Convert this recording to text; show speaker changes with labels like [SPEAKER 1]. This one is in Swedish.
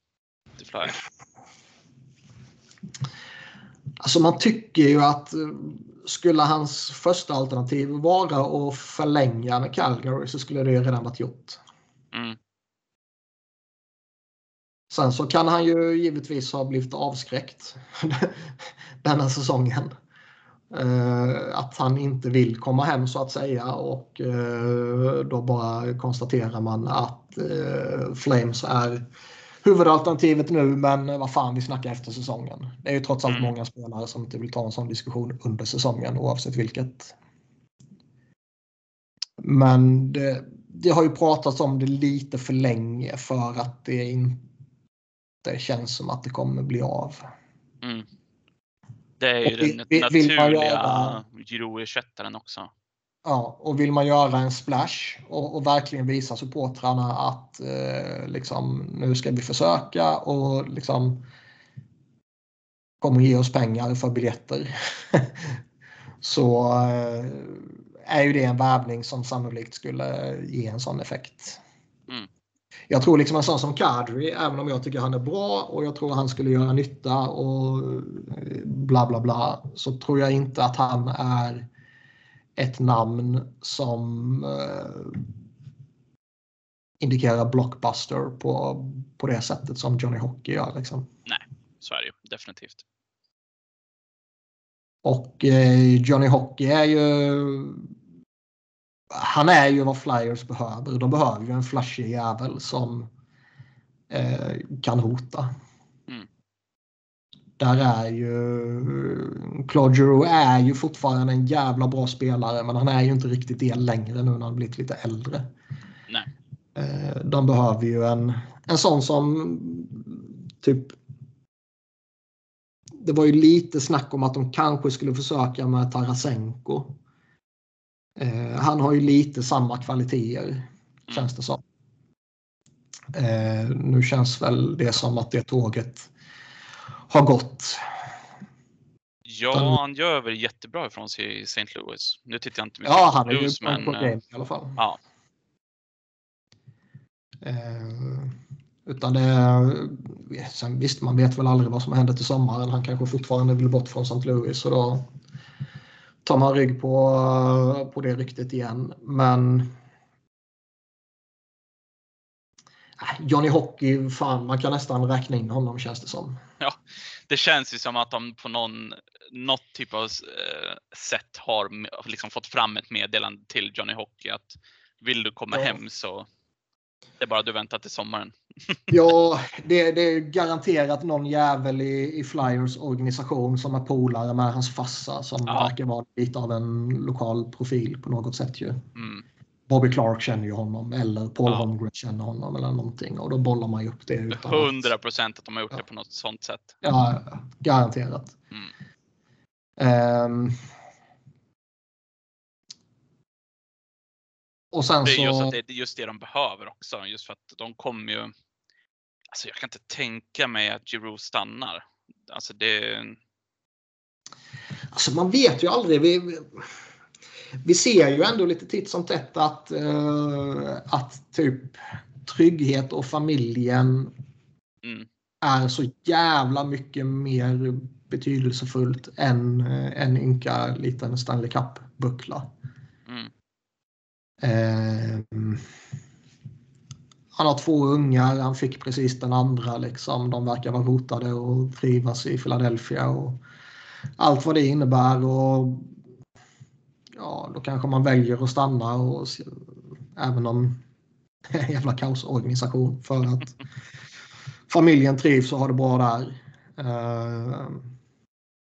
[SPEAKER 1] till Flyers?
[SPEAKER 2] Alltså man tycker ju att eh, skulle hans första alternativ vara att förlänga med Calgary så skulle det ju redan varit gjort.
[SPEAKER 1] Mm.
[SPEAKER 2] Sen så kan han ju givetvis ha blivit avskräckt denna säsongen. Eh, att han inte vill komma hem så att säga och eh, då bara konstaterar man att eh, Flames är huvudalternativet nu men vad fan vi snackar efter säsongen. Det är ju trots allt
[SPEAKER 1] Mm.
[SPEAKER 2] många spelare som inte vill ta en sån diskussion under säsongen oavsett vilket. Men det, det har ju pratats om det lite för länge för att det inte känns som att det kommer bli av.
[SPEAKER 1] Mm. Det är ju den
[SPEAKER 2] vill-
[SPEAKER 1] naturliga
[SPEAKER 2] göra-
[SPEAKER 1] Giroud-ersättaren också.
[SPEAKER 2] Ja, och vill man göra en splash och, och verkligen visa supportrarna att eh, liksom, nu ska vi försöka och liksom kommer ge oss pengar för biljetter. så eh, är ju det en värvning som sannolikt skulle ge en sån effekt. Jag tror liksom en sån som Kadri, även om jag tycker han är bra och jag tror han skulle göra nytta och eh, bla bla bla, så tror jag inte att han är ett namn som eh, indikerar blockbuster på, på det sättet som Johnny Hockey gör. Liksom.
[SPEAKER 1] Nej, så är det ju definitivt.
[SPEAKER 2] Och eh, Johnny Hockey är ju... Han är ju vad Flyers behöver. De behöver ju en flashig jävel som eh, kan hota.
[SPEAKER 1] Mm.
[SPEAKER 2] Där är ju... Claude Giroux är ju fortfarande en jävla bra spelare men han är ju inte riktigt det längre nu när han blivit lite äldre.
[SPEAKER 1] Nej.
[SPEAKER 2] Eh, de behöver ju en, en sån som typ det var ju lite snack om att de kanske skulle försöka med Tarasenko. Eh, han har ju lite samma kvaliteter, känns det som. Eh, nu känns väl det som att det tåget har gått.
[SPEAKER 1] Ja, han gör väl jättebra ifrån sig i St. Louis. Nu tittar jag inte mycket
[SPEAKER 2] Ja, han är ju
[SPEAKER 1] Blues,
[SPEAKER 2] på
[SPEAKER 1] men
[SPEAKER 2] på
[SPEAKER 1] eh,
[SPEAKER 2] i alla fall.
[SPEAKER 1] ja,
[SPEAKER 2] Eh, utan det, sen visst, man vet väl aldrig vad som händer till sommaren. Han kanske fortfarande vill bort från St. Louis och då tar man rygg på, på det ryktet igen. Men äh, Johnny Hockey, fan, man kan nästan räkna in honom känns det som.
[SPEAKER 1] det känns ju som att de på någon, något typ av eh, sätt har liksom fått fram ett meddelande till Johnny Hockey att vill du komma
[SPEAKER 2] Ja.
[SPEAKER 1] hem så det är bara du väntar till sommaren.
[SPEAKER 2] Ja, det, det är garanterat någon jävel i, i Flyers organisation som är polare med hans farsa som
[SPEAKER 1] Ja.
[SPEAKER 2] verkar vara lite av en lokal profil på något sätt ju.
[SPEAKER 1] Mm.
[SPEAKER 2] Bobby Clark känner ju honom eller Paul
[SPEAKER 1] Ja.
[SPEAKER 2] Holmgren känner honom eller någonting och då bollar man ju upp det. Utan att-
[SPEAKER 1] 100 procent att de har gjort
[SPEAKER 2] Ja.
[SPEAKER 1] det på något sånt sätt.
[SPEAKER 2] Ja, garanterat.
[SPEAKER 1] Mm.
[SPEAKER 2] Ehm. och sen
[SPEAKER 1] Det är just, att det är just det de behöver också. Just för att de kommer ju... Alltså jag kan inte tänka mig att Giroud stannar. Alltså det...
[SPEAKER 2] Alltså man vet ju aldrig. Vi, vi, vi ser ju ändå lite titt som tätt att, eh, att typ trygghet och familjen
[SPEAKER 1] Mm,
[SPEAKER 2] är så jävla mycket mer betydelsefullt än eh, en ynka liten Stanley Cup-buckla.
[SPEAKER 1] mm,
[SPEAKER 2] Ehm, han har två ungar, han fick precis den andra. Liksom. De verkar vara rotade och trivas i Philadelphia. Och allt vad det innebär. Och, ja, då kanske man väljer att stanna. Och, även om det är en jävla kaosorganisation. För att familjen trivs och har det bra där. Eh,